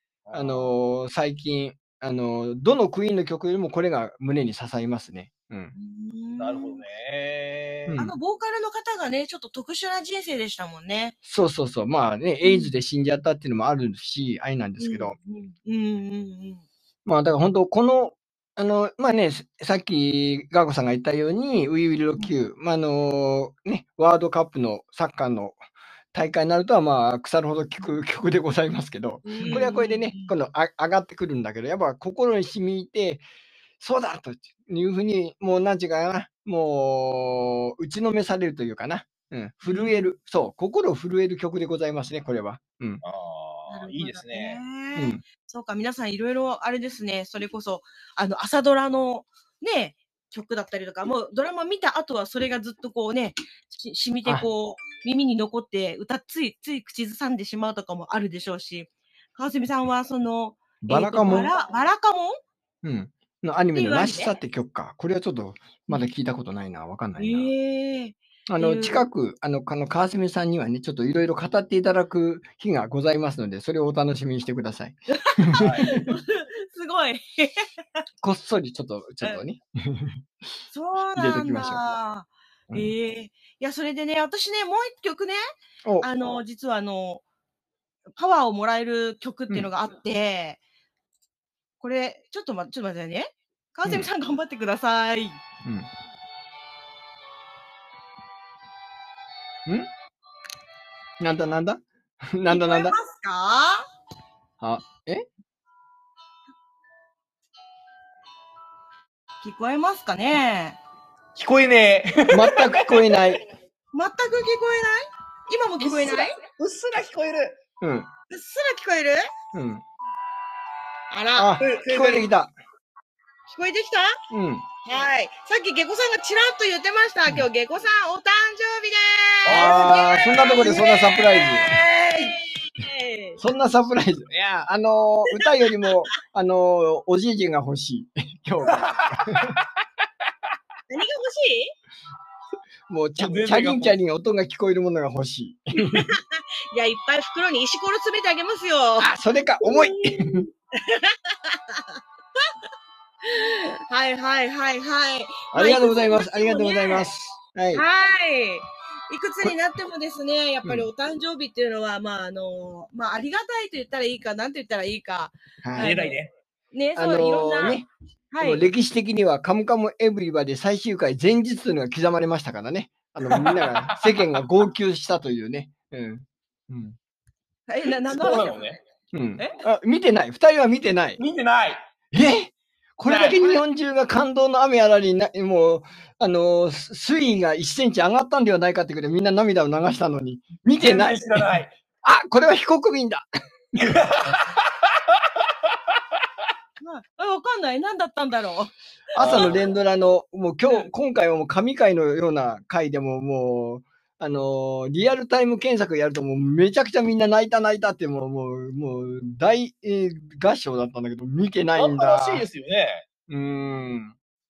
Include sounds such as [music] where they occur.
あのー最近、あのーどのクイーンの曲よりもこれが胸に刺さりますね。うん。うーんなるほど。ね。うんあの、ボーカルの方がね、ちょっと特殊な人生でしたもんね。そうそうそう。まあね、エイズで死んじゃったっていうのもあるし、愛なんですけど。うん。うんうんうん。まあだから本当、この、あの、まあね、ささっき、ガーゴさんが言ったように、We Will Rock You、まああのね、ワールドカップのサッカーの大会になるとは、まあ、腐るほど聞く [laughs] 曲でございますけど、うんこれはこれでね、今度あ上がってくるんだけど、やっぱ心に染みて、そうだというふうに、もう何て言うかな、もう打ちのめされるというかな、うん、震える、そう、心を震える曲でございますね、これは。うん。なるあほあ、どいいですね。。うん、そうか、皆さんいろいろあれですね、それこそ、あの、朝ドラのね、曲だったりとか、もうドラマ見た後はそれがずっとこうね、し染みてはいこう、耳に残って歌、ついつい口ずさんでしまうとかもあるでしょうし、川澄さんはその、バラカモえンーとバラバラカモうンん、のアニメっていのうアニらメしさって曲か。これはちょっとまだ聞いたことないな。わかんないな。ええあうの、ん近く、あの、あの川澄さんにはね、ちょっといろいろ語っていただく日がございますので、それをお楽しみにしてください。はいすごい。こっそりちょっと、ちょっとね。そう入れなときんましょうだ。うんええいや、それでね、私ね、もう一曲ね、おあの、実はあの、パワーをもらえる曲っていうのがあって、これ、ちょっとま、ちょっと待ってね。川澄さん頑張ってください。うん。んなんだなんだなんだなんだ聞こえますかあ、え聞こえますかね聞こえねえ。全く聞こえない。全く聞こえない今も聞こえないうっすら聞こえる。うん。うっすら聞こえるうん。あら、あ、聞こえてきた。聞こえてきたうん。はい。さっき下戸さんがちらっと言ってました。今日下戸さんお誕生日でああ、そんなとこでそんなサプライズ。ーす。そんなサプライズ。いや、あのー歌よりも、あのーおじいじが欲しい。 [laughs] 今日、何が欲しいもうチャ、全然がチャリンチャリン音が聞こえるものが欲しい。いや、いっぱい袋に石ころ詰めてあげますよ。あ、それか、重い。はいはいはいはい。 [laughs] ありがとうございます。まあありがとうございます。はい。はい。いくつになってもですね、やっぱりお誕生日っていうのは、まああの、まあありがたいと言ったらいいか、なんて言ったらいいか。は言えい。ないね。ね、あそう、いろのんーな。ね、はでもい。歴史的には、カムカムエブリバで最終回前日というのが刻まれましたからね。あの、みんなが、世間が号泣したというね。うん。うん。え、な、なんのそうな話のね。うんえ、あ見てない。二人は見てない。見てない。えこれだけ日本中が感動の雨あらりな、もう、あのー、す水位が1センチ上がったんではないかってくらいみんな涙を流したのに、見てない全然。知らない。あ、これは被告便だ。はいえわかんない。何だったんだろ朝の連ドラの、もう今う日、今回はもう神回のような回でももう、あのーリアルタイム検索やるともうめちゃくちゃみんな泣いた泣いたってもう、もう、もう大、えー合唱だったんだけど、見てないんあだった。らしいですよね。うーん。